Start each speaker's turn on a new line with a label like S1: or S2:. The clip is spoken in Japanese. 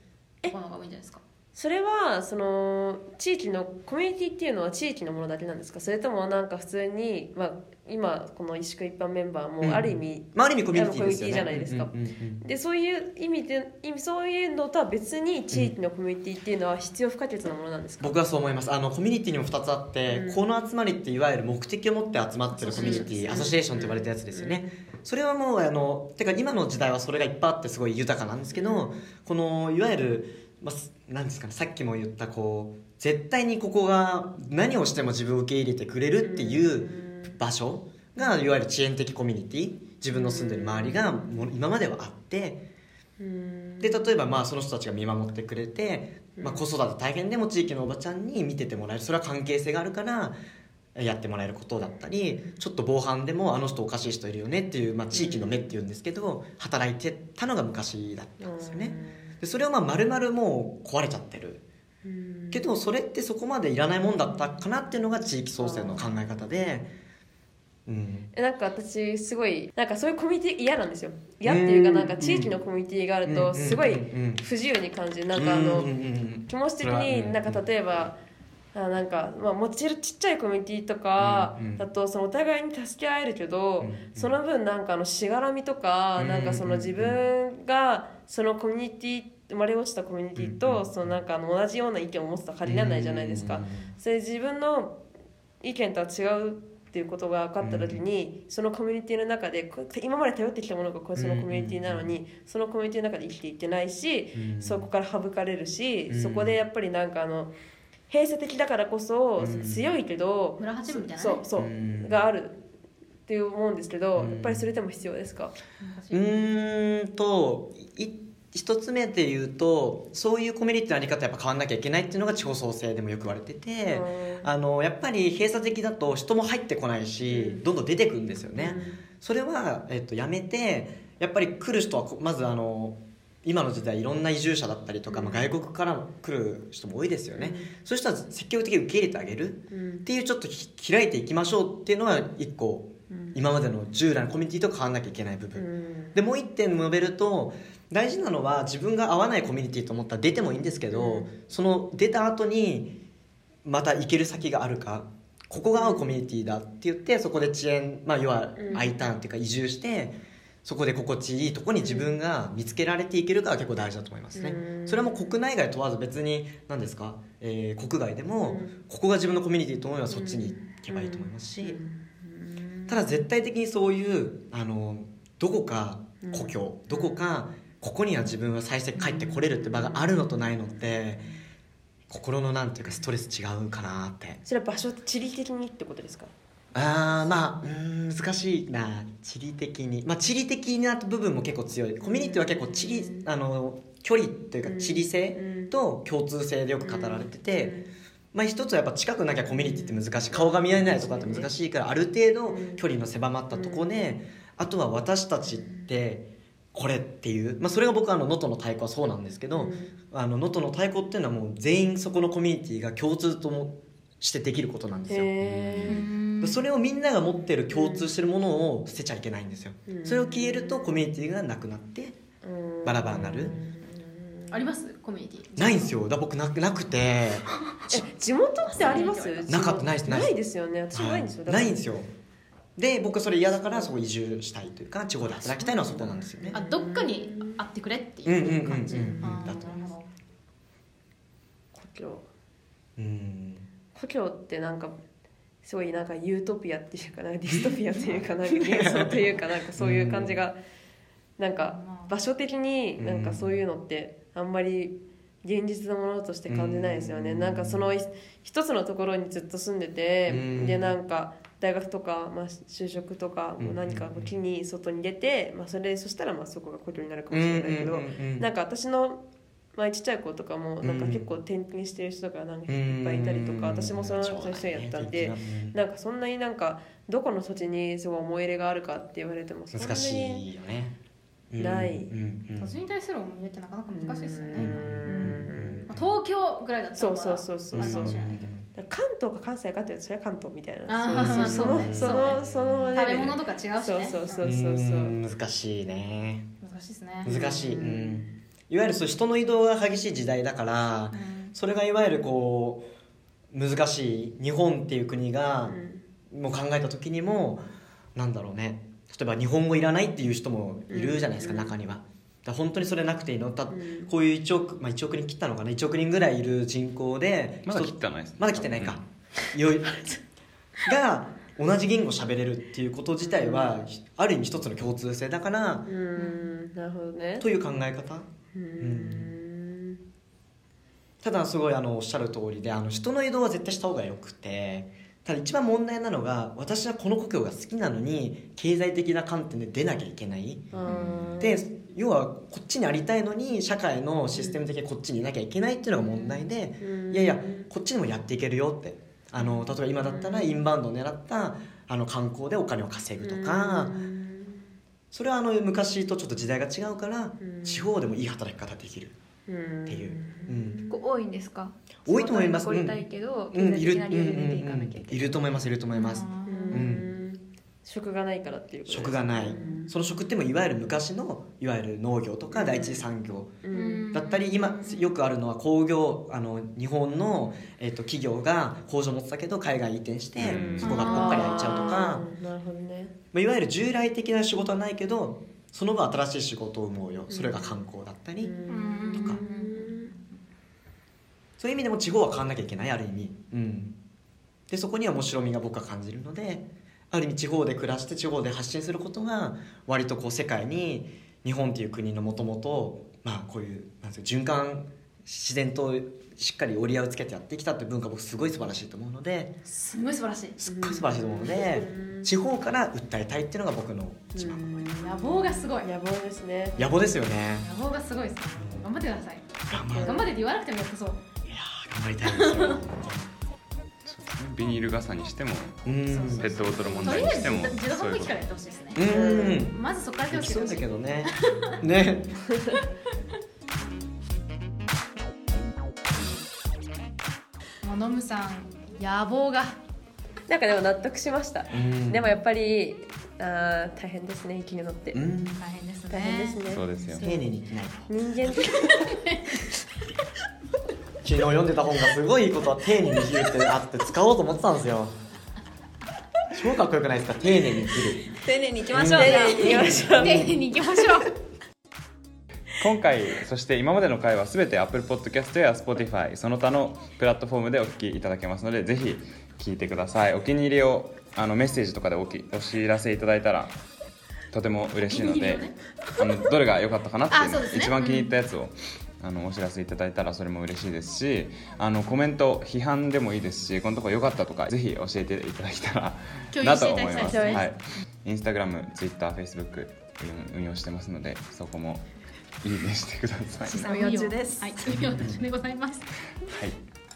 S1: ところが多いんじゃないですか
S2: それはその地域のコミュニティっていうのは地域のものだけなんですかそれともなんか普通に、まあ、今この石工一般メンバー
S3: うん
S2: もある意味、
S3: まあ、ある意味コミュニティですよね
S2: いやコミュニティじゃない
S3: うんうんうん
S2: でそういう意味で意味そういうのとは別に地域のコミュニティっていうのは必要不可欠なものなんですか、
S3: 僕はそう思いますあのコミュニティにも2つあって、
S2: うん
S3: この集まりっていわゆる目的を持って集まってるコミュニティア
S1: ア
S3: ソ
S1: ソ
S3: シエーションって呼ばれたやつですよね、それはもうあのてか今の時代はそれがいっぱいあってすごい豊かなんですけど、このいわゆる、まあす、なんですかねさっきも言ったこう絶対にここが何をしても自分を受け入れてくれるっていうう場所がいわゆる遅延的コミュニティ自分の住んでる周りがもう今まではあって
S2: うん
S3: で例えばまあその人たちが見守ってくれて、まあ、子育て大変でも地域のおばちゃんに見ててもらえるそれは関係性があるからやってもらえることだったりちょっと防犯でもあの人おかしい人いるよねっていう、まあ、地域の目っていうんですけど働いてたのが昔だったんですよね。でそれはまあ丸々もう壊れちゃってる
S2: うん
S3: けどそれってそこまでいらないもんだったかなっていうのが地域創生の考え方で、うん、
S2: えなんか私すごいなんかそういうコミュニティ嫌なんですよ嫌っていうか
S3: うん
S2: なんか地域のコミュニティがあるとすごい
S3: うん
S2: 不自由に感じるなんかあ
S3: う
S2: の、
S3: んうんうん
S2: 気持ち的になんか例えば、あなんか、まあ、持ちるちっちゃいコミュニティとか
S3: うんうん
S2: だとそのお互いに助け合えるけど、
S3: うんうん
S2: その分なんかあのしがらみとか、
S3: うんうんうん
S2: なんかその自分がそのコミュニティ生まれ落ちたコミュニティと、
S3: うんうん
S2: そのなんかあの同じような意見を持つと限らないじゃないですか。
S3: うんうんうん
S2: それ自分の意見とは違うっていうことが分かった時に、そのコミュニティの中でこ今まで頼ってきたものがこれそのコミュニティなのに、そのコミュニティの中で生きていけないし、
S3: うん
S2: そこから省かれるし、
S3: うん
S2: そこでやっぱりなんかあの閉鎖的だからこそ
S3: うん
S2: 強いけど、
S1: 村八分みたいな、ね、
S2: そうそう、
S3: うん
S2: があるって思うんですけど、
S3: うん
S2: やっぱりそれでも必要ですか、
S1: 難し
S3: う
S1: い
S3: ーんとい一つ目で言うとそういうコミュニティのあり方やっぱ変わんなきゃいけないっていうのが地方創生でもよく言われてて、
S2: うん
S3: あのやっぱり閉鎖的だと人も入ってこないし、どんどん出てくんですよね、それは、えっと、やめてやっぱり来る人はこまずあの今の時代いろんな移住者だったりとか、まあ、外国から来る人も多いですよね、そういう人は積極的に受け入れてあげる、
S2: うん
S3: っていうちょっとひ開いていきましょうっていうのが一個、今までの従来のコミュニティと変わんなきゃいけない部
S2: う
S3: 分、
S2: ん
S3: でもう一点述べると大事なのは自分が合わないコミュニティと思ったら出てもいいんですけど、その出た後にまた行ける先があるかここが合うコミュニティだって言ってそこで遅延、まあ、要は
S2: うん
S3: I ターンっていうか移住して、そこで心地いいとこに自分が見つけられていけるかが結構大事だと思いますね、
S2: うん
S3: それはもう国内外問わず別に何ですか、えー国外でも、
S2: うん
S3: ここが自分のコミュニティと思えばそっちに行けばいいと思いますし。
S2: うん
S3: ただ絶対的にそういうあのどこか故郷、どこかここには自分は最初帰ってこれるって場があるのとないのって心のなんていうかストレス違うかなって
S2: それは場所地理的にってことですか
S3: あーまあうーん難しいな地理的にまあ地理的な部分も結構強いコミュニティは結構地理あの距離というか地理性と共通性でよく語られてて、まあ、一つはやっぱ近くなきゃコミュニティって難しい顔が見えないとかって難しいからある程度距離の狭まったとこであとは私たちってこれっていう、まあ、それが僕はあの能登の太鼓はそうなんですけどあの能登の太鼓っていうのはもう全員そこのコミュニティが共通ともしてできることなんですよ。
S2: へ
S1: う
S2: ー
S1: ん
S3: それをみんなが持ってる共通してるものを捨てちゃいけないんですよ。それを消えるとコミュニティがなくなって
S2: うん
S3: バラバラになる。
S1: ありますコミュニティ
S3: ないんですよ。だから僕なくなくて。
S2: え地元ってあります
S3: なかったないですないです
S2: ないですよね私ないんですよ、だか
S3: な
S2: ら
S3: いんですよで僕はそれ嫌だからそこ移住したいというか地方で働きたいのはそこなんですよね
S1: あどっかに会ってくれって
S3: うんうんう
S1: いう
S3: んうん
S1: 感じ、
S3: うん
S1: あー
S3: だと思います
S2: 故郷
S3: うん
S2: 故郷ってなんかすごいなんかユートピアっていうかなんかディストピアというかなんか幻想というかなんかそういう感じがなんか場所的になんかそういうのってあんまり現実のものとして感じないですよね、
S4: うん
S2: なんかその一一つのところにずっと住んでて、
S4: うん
S2: でなんか大学とか、まあ、就職とか
S4: うん
S2: もう何かを機に外に出て、まあ、それそしたらまあそこが故郷になるかもしれないけど、なんか私の、まあ、ちっちゃい子とかもなんか結構転勤してる人がなんかいっぱいいたりとか、私もその人の人やったんで、なんかそんなになんかどこの土地にすごい思い入れがあるかって言われてもそんな
S3: 難
S2: に
S3: しいよね
S2: ない
S1: 土地に対する思い出ってなかなか難しいですよね、
S2: うん
S1: 今まあ東京ぐらいだったら
S2: そ
S1: ま
S2: う
S1: だ
S2: そうそうそうそう
S1: あるかもしれな
S2: だ
S1: い
S2: から関東か関西かっていうとそれは関東みたい
S1: あ
S2: な
S1: ー
S2: そう
S1: まあ
S2: そう
S1: まあ
S2: そ
S1: そ
S2: のそのそ
S1: うね
S2: のレ
S1: 食
S2: ベ
S1: べ
S2: ル
S1: 物とか違うしね
S2: そうそうそう
S1: うん
S2: そうそう
S3: 難しいね
S1: 難しいですね
S3: 難しい、
S2: うん
S3: うんいわゆるそう人の移動が激しい時代だから
S1: うん
S3: それがいわゆるこう難しい日本っていう国がもう考えた時にもなんだろうね例えば日本語いらないっていう人もいるじゃないですか、
S2: うん
S3: 中にはだから本当にそれなくていいのだ
S2: うん
S3: こういう1億、まあ、1億人切ったのかな1億人ぐらいいる人口で
S4: まだ
S3: 人
S4: 切ってないです
S3: まだ来てないか、よい が同じ言語喋れるっていうこと自体はある意味一つの共通性だから
S2: うーんなるほどね
S3: という考え方
S2: うーん
S3: ただすごいあのおっしゃる通りであの人の移動は絶対した方がよくてただ一番問題なのが私はこの故郷が好きなのに経済的な観点で出なきゃいけない
S2: あー
S3: で要はこっちにありたいのに社会のシステム的にこっちにいなきゃいけないっていうのが問題で
S2: うん
S3: いやいやこっちにもやっていけるよってあの例えば今だったらインバウンドを狙ったあの観光でお金を稼ぐとか
S2: うん
S3: それはあの昔とちょっと時代が違うから
S2: うん
S3: 地方でもいい働き方できる
S2: うん
S3: っていう、うん、
S5: 構多いんですか
S3: 多いと思います
S5: 地元に残りたいけど、
S3: う
S5: 経
S3: ん
S5: 済
S3: いる
S5: 的
S3: うん
S5: な
S3: うん
S5: 理由で出ていかなきゃいけない、
S3: いると思いますいると思います
S2: う
S1: うん
S2: ん職がないからっていうこと
S3: 職がない
S2: うん
S3: その職ってもいわゆる昔のいわゆる農業とか第一次産業
S2: うん
S3: だったり今よくあるのは工業あの日本の、えっと企業が工場持ってたけど海外移転して
S4: うん
S3: そこがぽっかり空いちゃうとか
S2: あ、ーなるほどね
S3: まあ、いわゆる従来的な仕事はないけどその分新しい仕事を生もうよそれが観光だったり、
S2: うん
S1: と
S3: かそういう意味でも地方は変わんなきゃいけないある意味、うん、でそこには面白みが僕は感じるのである意味地方で暮らして地方で発信することが割とこう世界に日本っていう国のもともとまあこういうなんていうか循環自然としっかり折り合いをつけてやってきたって文化僕すごい素晴らしいと思うのです
S1: ごい素晴らしい
S3: すっごい素晴らしいと思うので、
S2: うん
S3: 地方から訴えたいっていうのが僕の一番の思い
S2: うん
S1: 野望がすごい野
S2: 野望ですね
S3: 野暮ですよね
S1: 望がすごいですね頑張ってください
S3: 頑張る
S1: 頑張ってって言わなくてもやってそう
S3: いやー頑張りたいですよ
S4: そうですねビニール傘にしても
S3: うん
S4: ペットボトル問
S1: と
S4: 題
S1: り
S4: に
S1: あえ
S4: して
S1: ず
S4: も
S1: 自動
S4: そうい
S1: 販
S4: うこ
S1: 売機
S4: と
S1: からやってほしいですね
S3: うん
S1: まずそこから手
S3: で
S1: を
S3: き
S1: つ
S3: そ
S1: けて
S3: う
S1: ほし
S3: だ
S1: い
S3: けどねね
S1: ものむさん野望が
S2: なんかでも納得しましたでもやっぱりあー大変ですね生きるのって
S3: うん
S1: 大変ですね
S2: 大変ですね
S4: そうですよ
S3: 丁寧に生きないと
S2: 人間的
S3: 昨日読んでた本がすごいいいことは丁寧に生きるってあって使おうと思ってたんですよ超かっこよくないですか丁寧に生きる
S5: 丁寧に行きましょう、
S3: うん
S5: じゃあ
S2: にいきましょう
S1: 丁寧に行きましょう
S4: 今回そして今までの回は全て Apple Podcast や Spotify その他のプラットフォームでお聞きいただけますのでぜひ聞いてくださいお気に入りをあのメッセージとかでおきお知らせいただいたらとても嬉しいので、あのどれが良かったかなっていうの
S1: あそうですね
S4: 一番気に入ったやつを、あのお知らせいただいたらそれも嬉しいですしあのコメント批判でもいいですしこのとこ良かったとかぜひ教えていただけたら
S1: 共有
S4: な
S1: して
S4: と
S1: いただ
S4: 思い
S1: きたい
S4: ま。
S1: ですすね
S4: はい、インスタグラム、ツイッター、フェイスブック運用してますので、そこもいいねしてください、
S1: 資
S4: ね。
S1: 産運
S5: 運
S1: 用
S5: 用中です
S1: はい運用中でございます
S4: はい、